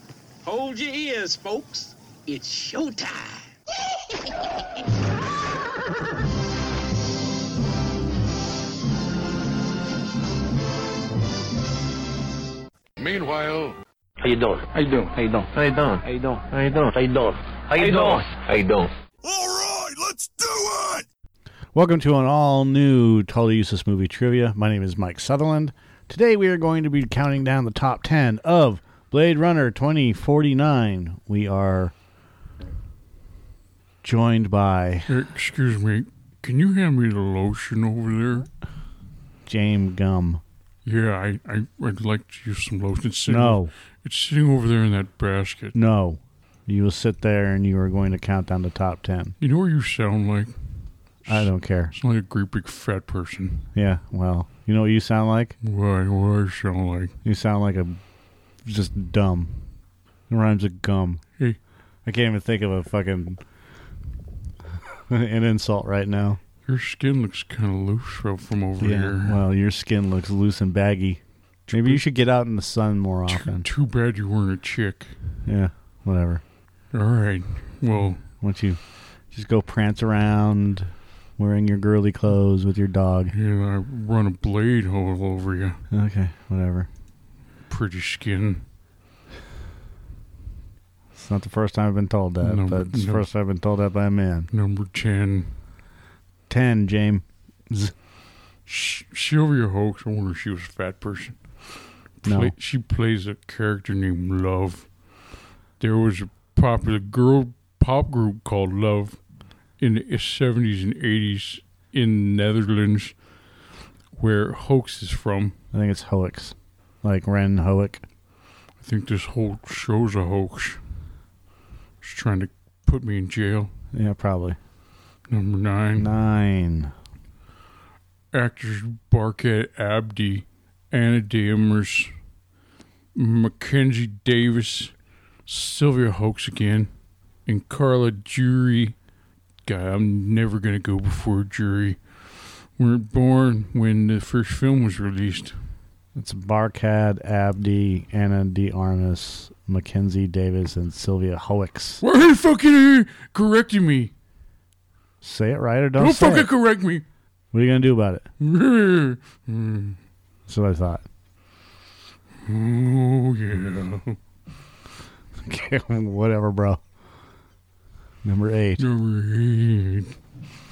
Hold your ears, folks. It's showtime. Meanwhile, How you doing? How you doing? How you doing? How you doing? How you doing? How you doing? How you doing? How you doing? How you doing? Welcome to an all new Tullyusis Movie Trivia. My name is Mike Sutherland. Today we are going to be counting down the top 10 of Blade Runner 2049. We are joined by Excuse me, can you hand me the lotion over James there? Gum. Yeah, I, I would like to use some lotion. It's sitting, No, it's sitting over there in that basket. no. You will sit there and you are going to count down the top 10. You know what you sound like? I don't care. Sound like a great big fat person. Yeah, well, you know what you sound like? Why? What I sound like? You sound like a just dumb. It rhymes with gum. Hey, I can't even think of a fucking an insult right now. your skin looks kind of loose right from over here. Well, your skin looks loose and baggy. Maybe you should get out in the sun more often. Too bad you weren't a chick. Yeah. Whatever. All right. Well, Why don't you just go prance around wearing your girly clothes with your dog? yeah, I run a blade all over you. Okay. Whatever. Pretty skin. It's not the first time I've been told that, No, but it's the no. first time I've been told that by a man. Number 10. Ten, James. Sh- Sylvia Hoax, I wonder if she was a fat person. No. Play- she plays a character named Love. There was a popular girl pop group called Love in the 70s and 80s in Netherlands, where Hoax is from. I think it's Hoeks. Like Ren Hoek. I think this whole show's a hoax. She's trying to put me in jail. Yeah, probably. Number nine, Nine. actors Barkat Abdi, Anna de Emers, Mackenzie Davis, Sylvia Hoax again, and Carla Jury. God, I'm never going to go before a jury. Weren't born when the first film was released. It's Barkad, Abdi, Anna De Armas, Mackenzie Davis, and Sylvia Hoeks. Why are you fucking uh, correcting me? Say it right or don't, Don't, say fucking it. correct me. What are you gonna do about it? Mm, That's what I thought. Oh, yeah. Okay, whatever, bro. Number eight. Number eight.